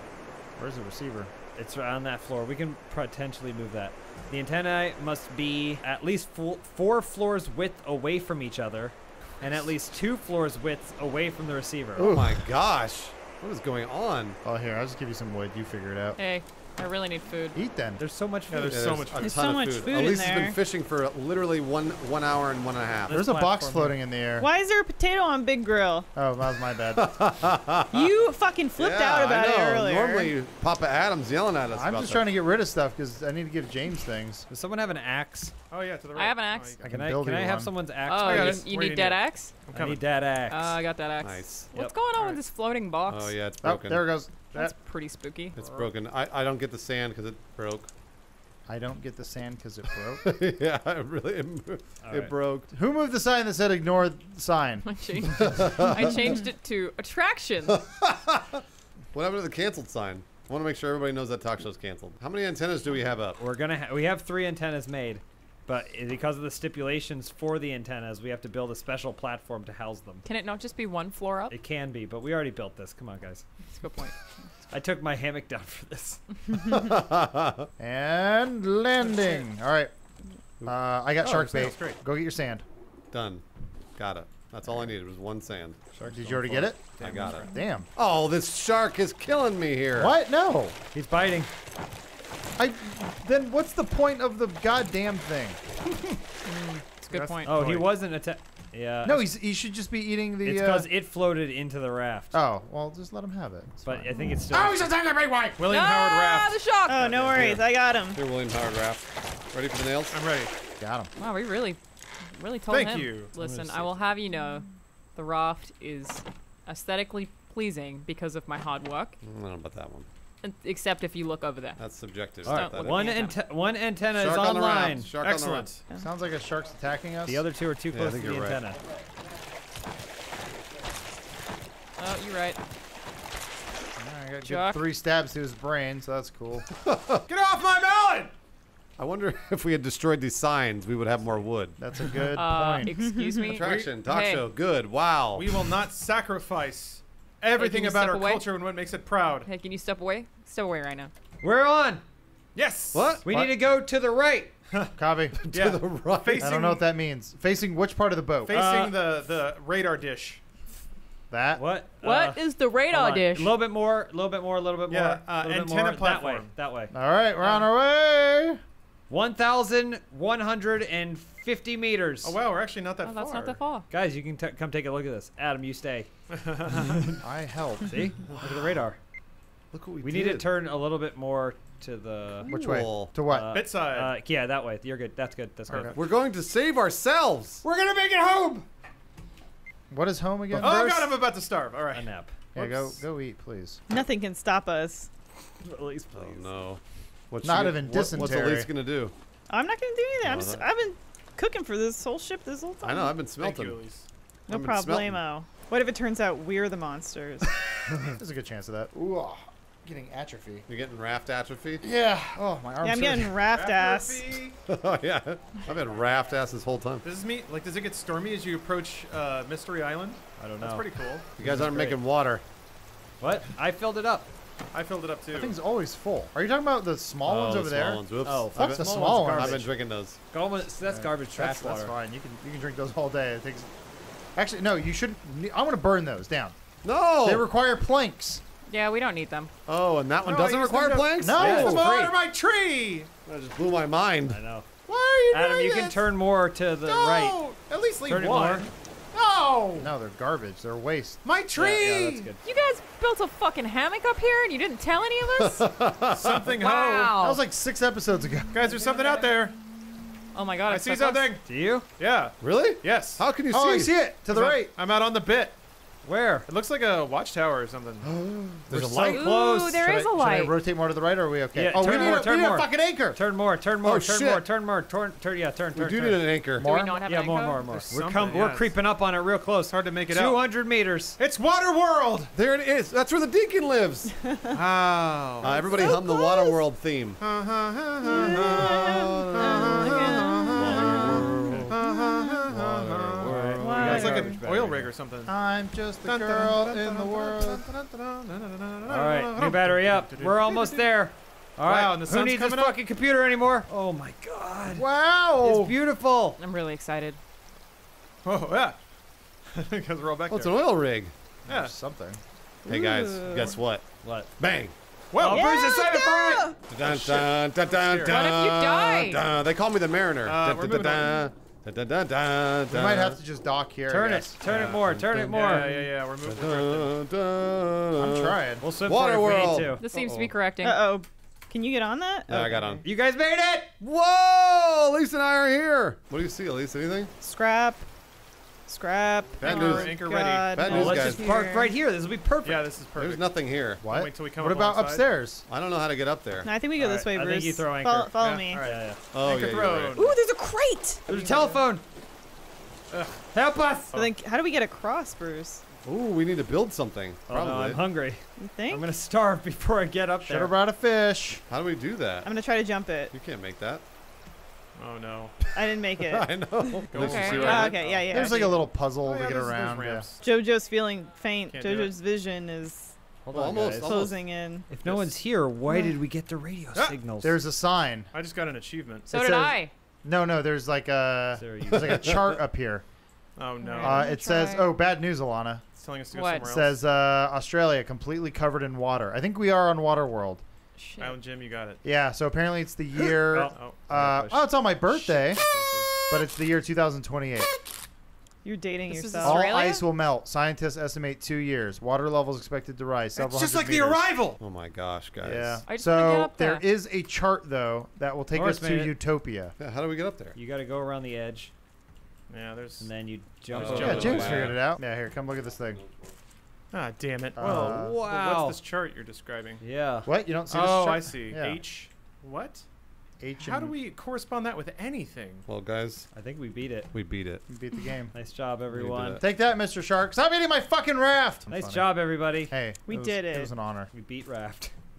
Where's the receiver? It's on that floor. We can potentially move that. The antennae must be at least four floors width away from each other, and at least two floors width away from the receiver. Oh my gosh. What is going on? Oh, here. I'll just give you some wood. You figure it out. Hey, I really need food. Eat then. There's so much food. Yeah, there's Yeah, so there's much a food. There's so of much food. food in Elise has there. been fishing for literally one one hour and one and a half. There's There's a box floating in the air. Why is there a potato on Big Grill? Oh, that was my bad. You fucking flipped yeah, out about I know. it earlier. Normally, Papa Adam's yelling at us. I'm about just that. trying to get rid of stuff because I need to give James things. Does someone have an axe? Oh, yeah, to the right. I have an axe. Oh, I Can can I, build can I have someone's axe? Oh, I you, you need dead axe? I'm I coming. need dead axe. Uh, I got that axe. Nice. What's going on with this floating box? Oh yeah, it's Oh, broken. there it goes. That's That- pretty spooky. It's broken. I, I don't get the sand because it broke. I don't get the sand because it broke. yeah, it really it, it Alright. broke. Who moved the sign that said ignore the sign? I changed, I changed it to attraction. What happened to the canceled sign? I want to make sure everybody knows that talk show's canceled. How many antennas do we have up? We're gonna ha- we have three antennas made, but because of the stipulations for the antennas, we have to build a special platform to house them. Can it not just be one floor up? It can be, but we already built this. Come on, guys. That's a good point. I took my hammock down for this. And landing. All right. Uh, I got Oh, shark bait. great. Go get your sand. Done. Got it. That's all I needed was one sand. Shark. Did you already get it? I got it. Damn. Oh, this shark is killing me here. What? No. He's biting. I. Then what's the point of the goddamn thing? It's a good That's- point. Oh, he wasn't atta- Yeah. No, he's he should just be eating the. It's uh, because it floated into the raft. Oh well, just let him have it. It's but fine. I think it's still. Oh, he's attacking me, white! William Howard ah, Raft. the shock! Oh, no worries. I got him. Here, William Howard Raft. Ready for the nails? I'm ready. got him. Wow, we really, really told Thank him. Thank you. Listen. I will have you know, the raft is aesthetically pleasing because of my hard work. I don't know about that one. And- Except if you look over there. That's subjective. All right, Start one, at ante- one antenna Shark is on the online. raft. Shark on the Excellent. Sounds like a shark's attacking us. The other two are too Yeah, I close think to the you're right. antenna. Oh, you're right. I got Shark. give three stabs to his brain, so that's cool. Get off my melon! I wonder if we had destroyed these signs, we would have more wood. That's a good Uh, point. excuse me. Attraction, talk Hey. show, good. Wow. We will not sacrifice everything you about step our away? culture and what makes it proud. Hey, can you step away? Step away right now. We're on. Yes! what? We What? need to go to the right. Copy. Yeah. To the right. Facing, I don't know what that means. Facing which part of the boat? Facing Uh, the, the radar dish. that. What? What Uh, is the radar dish? A little bit more. A little bit more. A little bit Yeah, more. uh, a little bit antenna more. platform. That way. That way. All right, we're on our way. One thousand one hundred and fifty meters. Oh, wow, we're actually not that Oh, far. that's not that far. Guys, you can t- come take a look at this. Adam, you stay. I help. See? look at the radar. Look what we, We did. need to turn a little bit more to the. Which way? To what? uh, Bit side. Uh, yeah, that way. You're good. That's good. That's good. Okay. We're going to save ourselves. We're gonna make it home! what is home again? Oh, First- God, I'm about to starve. All right. A nap. yeah, go Whoops. go eat, please. Nothing can stop us. Please, Oh no. What's Not she, even what- What's dysentery. Elise gonna do? I'm not gonna do anything. I'm Oh, just, that- I've been cooking for this whole ship this whole time. I know. I've been Thank smelting. you, Elise. No I've been smelting. problemo. What if it turns out we're the monsters? There's a good chance of that. Ooh, ah, getting atrophy. You're getting raft atrophy. Yeah. Oh, my arms. yeah, I'm getting raft ass. Oh yeah. I've been raft ass this whole time. Does this mean, like, does it get stormy as you approach uh, Mystery Island? I don't know. That's pretty cool. You guys aren't great. making water. What? I filled it up. I filled it up too. That thing's always full. Are you talking about the small oh, ones the over small there? Ones. Whoops. Oh, I've fuck been- the small small ones. I've been drinking those. Go on, that's garbage trash That's, that's fine. You can you can drink those all day. It takes. Actually, no. You shouldn't. I'm gonna burn those down. No. They require planks. Yeah, we don't need them. oh, and that one No, I doesn't require planks. No. Yeah, it's Come free. my tree! That just blew my mind. I know. Why are you Adam, doing you can turn more to the right. At least leave Turn it one. more. No. No! No, they're garbage. They're waste. My tree! yeah, that's good. You guys built a fucking hammock up here and you didn't tell any of us? Something ho! wow. That was like six episodes ago. Guys, there's something out there. oh my god. I it's see so close. something. Do you? Yeah. Really? Yes. How can you Oh, see? I see it to the I'm out- right. I'm out on the bit. Where? It looks like a watchtower or something. There's We're a so light. Ooh, close. there should is I, a Should I rotate more to the right, or are we okay? Yeah, oh, we need, more, a, turn we need more. a fucking anchor. Turn more, turn more, Oh, turn shit. more, turn more, turn, turn, yeah, turn, We do turn. need an anchor. Do we not have yeah, an more, anchor? more, more. There's We're something, come, we're creeping up on it real close. Hard to make it out. 200 meters. It's Water World! There it is. That's where the deacon lives. Wow. Uh, everybody hum the water world theme. It's like an oil rig or something. I'm just the girl in the world. All right, new battery up. We're almost there. All right, Wow, and the who sun's needs this coming up? fucking computer anymore? Oh my god, Wow. it's beautiful. I'm really excited. Oh, yeah. Because we're all back Oh, it's an oil rig. Yeah. Something. Hey guys, Ooh. guess what? What? Bang! Well, Oh, Bruce is excited for it. Dun, dun, dun, dun, dun, What if you die? dun. They call me the Mariner. Uh, Dun, we're dun, moving dun, dun, dun, dun, dun, We might have to just dock here. Turn it, guess. turn it more, turn it more. yeah, yeah, yeah. We're moving. We're Dun, dun. I'm trying. We'll swim Water for it if world. we need to. This seems to be correcting. Uh oh. Can you get on that? Yeah, I got on. You guys made it. Whoa! Elise and I are here. What do you see, Elise? Anything? Scrap. Scrap. Bad oh Anchor- news. anchor ready. God, Bad Well, news, let's guys. just park right here. This will be perfect. Yeah, this is perfect. There's nothing here. What? Wait till we come what up about alongside. upstairs? I don't know how to get up there. No, I think we go All this way, right, I Bruce. think you throw anchor. Follow, follow Yeah, me. all right. Yeah, yeah. Oh, Anchor yeah, you're right. thrown. Ooh, there's a crate. There's a telephone. Help us. So then, how do we get across, Bruce? Ooh, we need to build something. Oh, no, Probably. I'm hungry. You think? I'm gonna starve before I get up Should there. have brought a fish. How do we do that? I'm gonna try to jump it. You can't make that. Oh no. I didn't make it. I know. Go Elise, Okay. see what I did? okay, yeah, yeah. There's like a little puzzle Oh, to get there's- there's around. yeah. JoJo's feeling faint. Can't JoJo's vision is Well, on, almost, guys. almost. closing in. If no one's here, why did we get the radio Ah, signals? There's a sign. I just got an achievement. So It did says- I. No, no. There's like a Sarah, you- there's like a chart up here. Oh no. Uh, I'm gonna it says, "Oh, bad news, Alana." it's telling us to go what? Somewhere else. says uh, Australia completely covered in water. I think we are on Water World. Shit. Alan Jim, you got it. Yeah. So apparently it's the year. Oh. Oh. uh, oh, it's on my birthday, but it's the year 2028. You're dating This yourself. All Australia? ice will melt. Scientists estimate two years. Water levels expected to rise several It's just hundred like the meters. arrival. Oh my gosh, guys. Yeah. I just wanna get So there there. is a chart though that will take Norris us to it. Utopia. Yeah, How do we get up there? You gotta go around the edge, Yeah, there's. and then you jump. Oh, Yeah, James figured it out. Yeah, here, come look at this thing. Ah, damn it. Uh, well, Oh, well, wow. what's this chart you're describing? Yeah. What? You don't see this Oh. I see. Yeah. H. What? H. How do we correspond that with anything? Well, guys, I think we beat it. we beat it. You beat the game. Nice job, everyone. that. Take that, Mr. Shark. Stop eating my fucking raft. I'm Nice funny. job, everybody. Hey, We was- did It it. was an honor. We beat Raft.